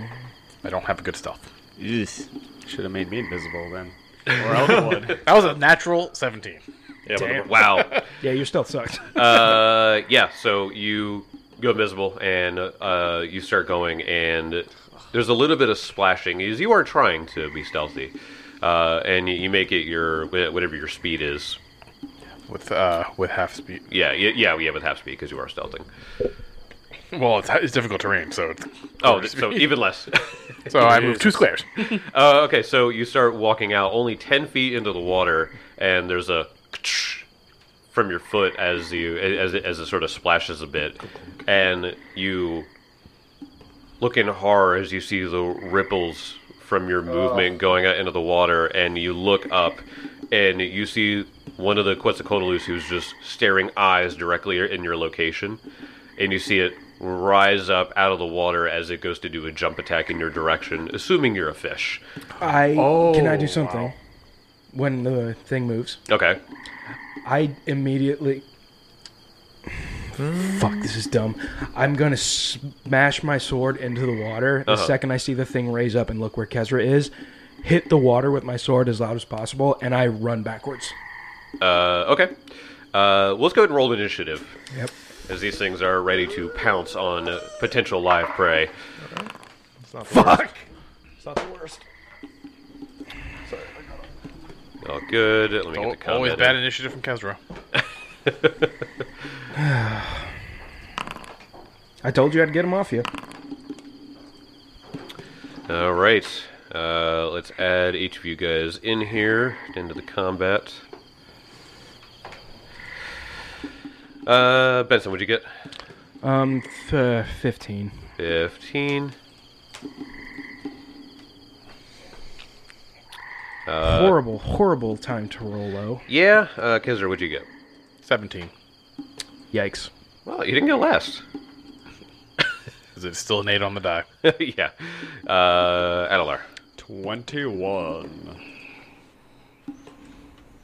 I don't have a good stealth. Should have made me invisible then. That was a natural seventeen. Yeah, but Damn. Wow. Yeah, your stealth sucked. uh, yeah, so you go invisible and uh, you start going, and there's a little bit of splashing. You you are trying to be stealthy, uh, and you- you make it your whatever your speed is. With uh, with half speed. Yeah, y- yeah, yeah, with half speed because you are stealthing. Well, it's, it's difficult terrain, so it's, Oh, th- so even less. so I moved two squares. uh, okay, so you start walking out only ten feet into the water, and there's a from your foot as you as it- as it sort of splashes a bit, and you look in horror as you see the ripples from your movement going out into the water, and you look up, and you see one of the Quetzalcoatlus who's just staring eyes directly in your location, and you see it rise up out of the water as it goes to do a jump attack in your direction, assuming you're a fish. I can I Oh, do something wow. when the thing moves? Okay. I immediately. Fuck, this is dumb. I'm gonna smash my sword into the water the second I see the thing raise up and look where Kesra is. Hit the water with my sword as loud as possible, and I run backwards. Uh, okay. Uh, let's go ahead and roll initiative, Yep. as these things are ready to pounce on uh, potential live prey. it's not the worst. It's not the worst. All good. Let me get the comment. Always bad initiative from Kezra. I told you I'd get him off you. All right. Uh, let's add each of you guys in here into the combat. Uh, Benson, what'd you get? Um, f- uh, fifteen. 15. horrible, horrible time to roll low. Yeah. Uh, Kizer, what'd you get? Seventeen. Yikes. Well, you didn't get last. Is it still an eight on the die? yeah. Uh, Adelar. 21.